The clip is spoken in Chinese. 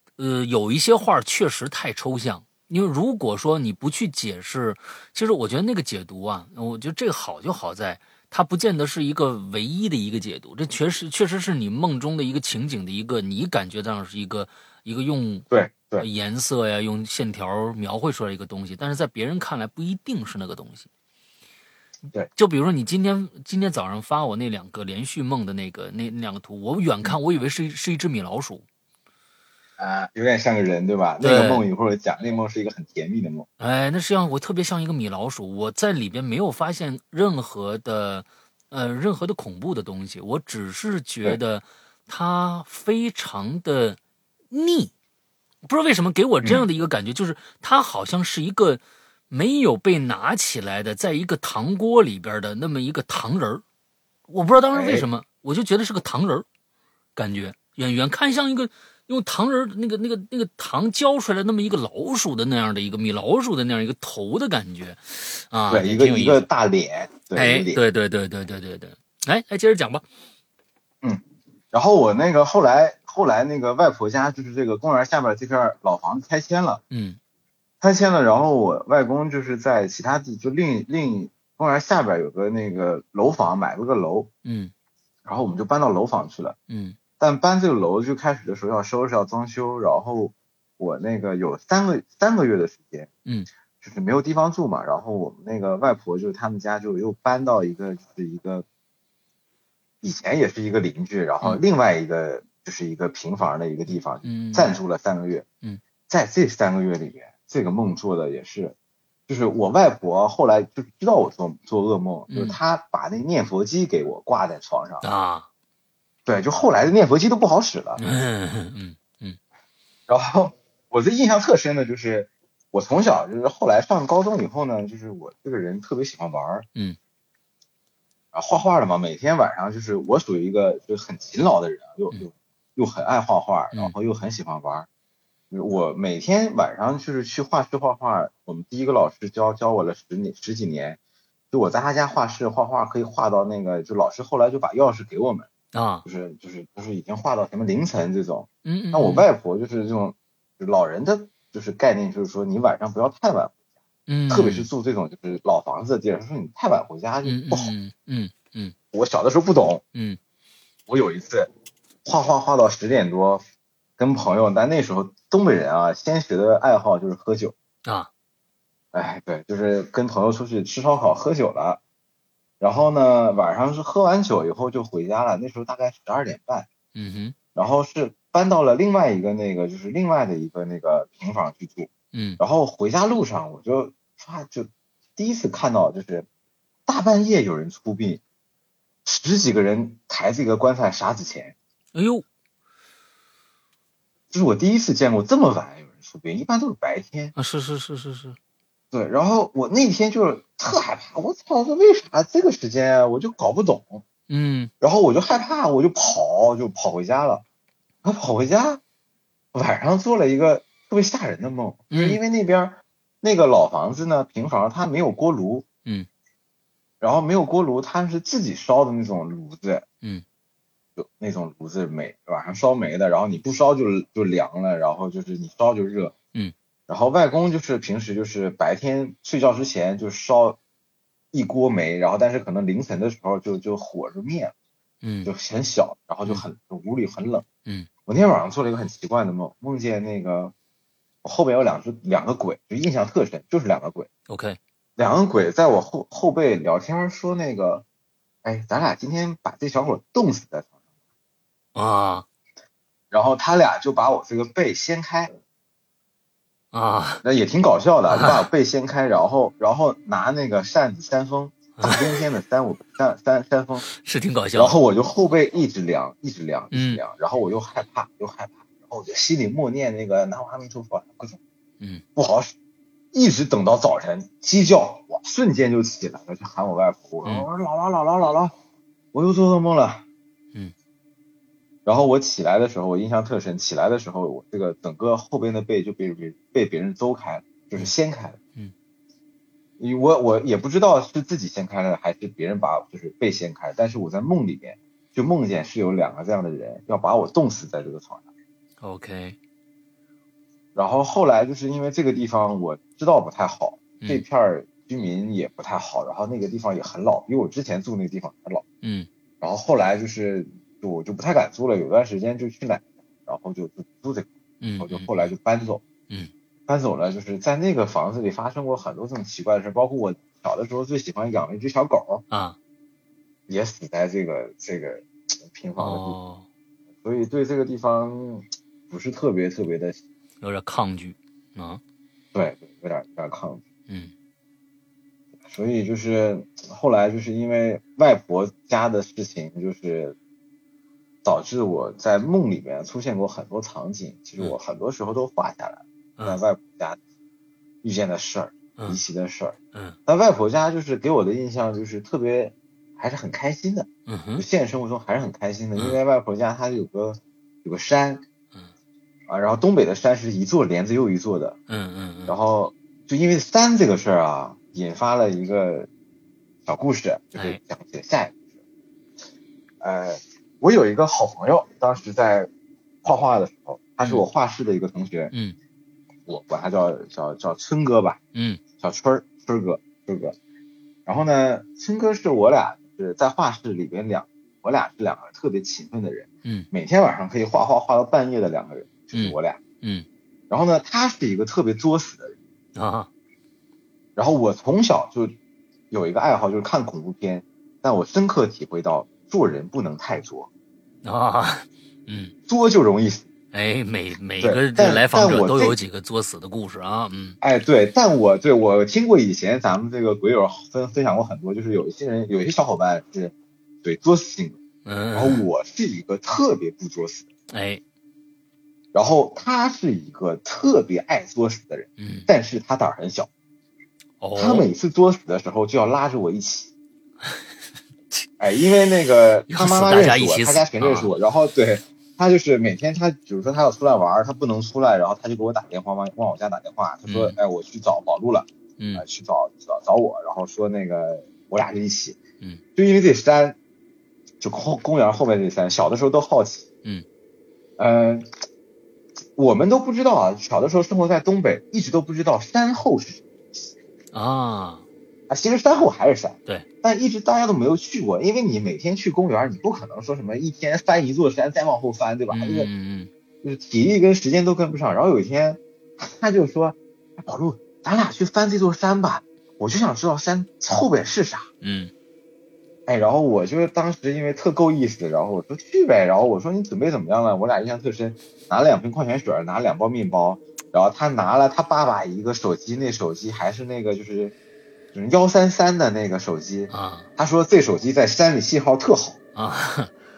呃，有一些画确实太抽象。因为如果说你不去解释，其实我觉得那个解读啊，我觉得这个好就好在它不见得是一个唯一的一个解读，这确实确实是你梦中的一个情景的一个，你感觉上是一个一个用对对呃颜色呀、用线条描绘出来一个东西，但是在别人看来不一定是那个东西。对，就比如说你今天今天早上发我那两个连续梦的那个那那两个图，我远看我以为是一是一只米老鼠，啊，有点像个人对吧？那对个梦一会儿讲，那梦是一个很甜蜜的梦。哎，那实际上我特别像一个米老鼠，我在里边没有发现任何的呃任何的恐怖的东西，我只是觉得它非常的腻，不知道为什么给我这样的一个感觉，就是它好像是一个没有被拿起来的，在一个糖锅里边的那么一个糖人儿，我不知道当时为什么，我就觉得是个糖人儿，感觉远远看像一个用糖人儿那个那个那个糖浇出来的那么一个老鼠的那样的一个米老鼠的那样一个头的感觉，啊，对，也一个挺有一意思个大脸，对，一哎，个脸。对对对对对对对，哎哎，接着讲吧，然后我那个后来后来那个外婆家就是这个公园下边这片老房子拆迁了，嗯拆迁了，然后我外公就是在其他地就另另公园下边有个那个楼房买了个楼，嗯然后我们就搬到楼房去了。嗯但搬这个楼最开始的时候要收拾要装修，然后我那个有三个三个月的时间，嗯，就是没有地方住嘛。然后我们那个外婆就是他们家就又搬到一个就是一个以前也是一个邻居，然后嗯另外一个就是一个平房的一个地方，嗯，暂住了三个月。嗯，在这三个月里面，这个梦做的也是，就是我外婆后来就知道我做做噩梦，嗯就是她把那念佛机给我挂在床上，啊，对，就后来的念佛机都不好 使了。嗯嗯然后我最印象特深的就是，我从小就是后来上高中以后呢，就是我这个人特别喜欢玩儿，嗯，啊，画画的嘛，每天晚上就是我属于一个就是很勤劳的人，啊又又又很爱画画，嗯然后又很喜欢玩儿。就是我每天晚上就是去画室画画，我们第一个老师教教我了十年十几年，就我在他家画室画画可以画到那个，就老师后来就把钥匙给我们，啊，就是就是就是已经画到什么凌晨这种。嗯嗯，那我嗯，外婆就是这种就是老人的，就是概念，就是说你晚上不要太晚，嗯，特别是哦住这种就是老房子的地儿，说你太晚回家就嗯不好。嗯嗯嗯我小的时候不懂，嗯我有一次画画画到十点多，跟朋友，但那时候东北人啊，先学的爱好就是喝酒，嗯啊，哎，对，就是跟朋友出去吃烧烤喝酒了。然后呢，晚上是喝完酒以后就回家了，那时候大概十二点半，嗯哼然后是搬到了另外一个那个就是另外的一个那个平房去住。嗯然后回家路上我就啊就第一次看到就是大半夜有人出殡，十几个人抬这个棺材杀之前，哎呦，这是我第一次见过这么晚有人出殡，一般都是白天。啊，是是是是是，对，然后我那天就是特害怕，我操，这为啥这个时间啊？我就搞不懂，嗯然后我就害怕，我就跑，就跑回家了。然后跑回家，晚上做了一个特别吓人的梦，就是嗯因为那边儿那个老房子呢，平房它没有锅炉，嗯，然后没有锅炉，它是自己烧的那种炉子，嗯，就那种炉子煤晚上烧煤的，然后你不烧就就凉了，然后就是你烧就热，嗯，然后外公就是平时就是白天睡觉之前就烧一锅煤，然后但是可能凌晨的时候就就火就灭了。嗯就很小，然后就很屋里很冷。嗯，我那天晚上做了一个很奇怪的梦，梦见那个我后边有两只两个鬼，就印象特深，就是两个鬼， ，OK，两个鬼在我后后背聊天说那个，哎，咱俩今天把这小伙冻死在床上，啊，然后他俩就把我这个背掀开，啊，那也挺搞笑的，就把我背掀开，然后然后拿那个扇子扇风， 冬天的扇我扇扇扇风，是挺搞笑然的。后我就后背一直凉，一直凉，一嗯直凉，然后我又害怕，又害怕，然后我就心里默念那个南无阿弥陀佛，各种嗯不好使，一直等到早晨鸡叫，我瞬间就起来了，去喊我外婆，我嗯说我说姥姥姥姥姥姥，我又做噩梦了，嗯，然后我起来的时候，我印象特深，起来的时候我这个整个后边的背就被别被别人邹开了，就是掀开了，嗯因为我我也不知道是自己掀开了还是别人把就是被掀开，但是我在梦里面就梦见是有两个这样的人要把我冻死在这个床上。 ，OK，然后后来就是因为这个地方我知道不太好，嗯这片儿居民也不太好，然后那个地方也很老，比我之前住那个地方还老。嗯然后后来就是就我就不太敢租了，有段时间就去奶奶家，然后就就租这个，嗯我就后来就搬走。嗯，搬走了，就是在那个房子里发生过很多这种奇怪的事，包括我小的时候最喜欢养了一只小狗，啊，也死在这个这个呃平房的地方，哦，所以对这个地方不是特别特别的有点抗拒啊，对，有点有点抗拒。嗯所以就是后来就是因为外婆家的事情，就是导致我在梦里面出现过很多场景，其实我很多时候都画下来了，在嗯外婆家遇见的事儿、离嗯奇的事儿。嗯但外婆家就是给我的印象就是特别还是很开心的，嗯就哼，现实生活中还是很开心的，嗯因为外婆家它有个有个山嗯，啊，然后东北的山是一座连着又一座的，嗯嗯嗯，然后就因为三这个事儿啊，引发了一个小故事，就是哎讲解下一个故事。呃，我有一个好朋友，当时在画画的时候，他是我画室的一个同学，嗯我管他叫叫叫春哥吧，嗯小春儿，春哥，春哥。然后呢，春哥是我俩是在画室里边两，我俩是两个特别勤奋的人，嗯每天晚上可以画画画到半夜的两个人，就是嗯我俩。嗯然后呢，他是一个特别作死的人。啊，然后我从小就有一个爱好，就是看恐怖片，但我深刻体会到做人不能太作，啊，嗯，作就容易死。哎，每每对个这但来访但者我都这有几个作死的故事啊，嗯哎，对，但我对我听过以前咱们这个鬼友分分享过很多，就是有一些人有一些小伙伴是对作死性格，然后嗯，我是一个特别不作死的，哎，然后他是一个特别爱作死的人，嗯，但是他胆儿很小，哦，他每次作死的时候就要拉着我 一起。哎，因为那个他妈妈认要死大家一识我，起死啊他家全认识我，然后对他就是每天他，比如说他要出来玩儿，他不能出来，然后他就给我打电话，往往我家打电话，他说嗯，哎，我去找宝路了，嗯呃去找找找我，然后说那个我俩就一起，嗯，就因为这山，就公公园后面这山，小的时候都好奇，嗯，呃，我们都不知道啊，小的时候生活在东北，一直都不知道山后是什么。啊，啊，其实山后还是山，对，但一直大家都没有去过，因为你每天去公园，你不可能说什么一天翻一座山再往后翻，对吧？这个嗯嗯就是体力跟时间都跟不上。然后有一天，他就说：“哎宝路，咱俩去翻这座山吧，我就想知道山后边是啥。嗯”哎，然后我就当时因为特够意思，然后我说去呗，然后我说你准备怎么样了？我俩印象特深，拿了两瓶矿泉水，拿了两包面包，然后他拿了他爸爸一个手机，那手机还是那个就是就是幺三三的那个手机，嗯啊他说这手机在山里信号特好，啊，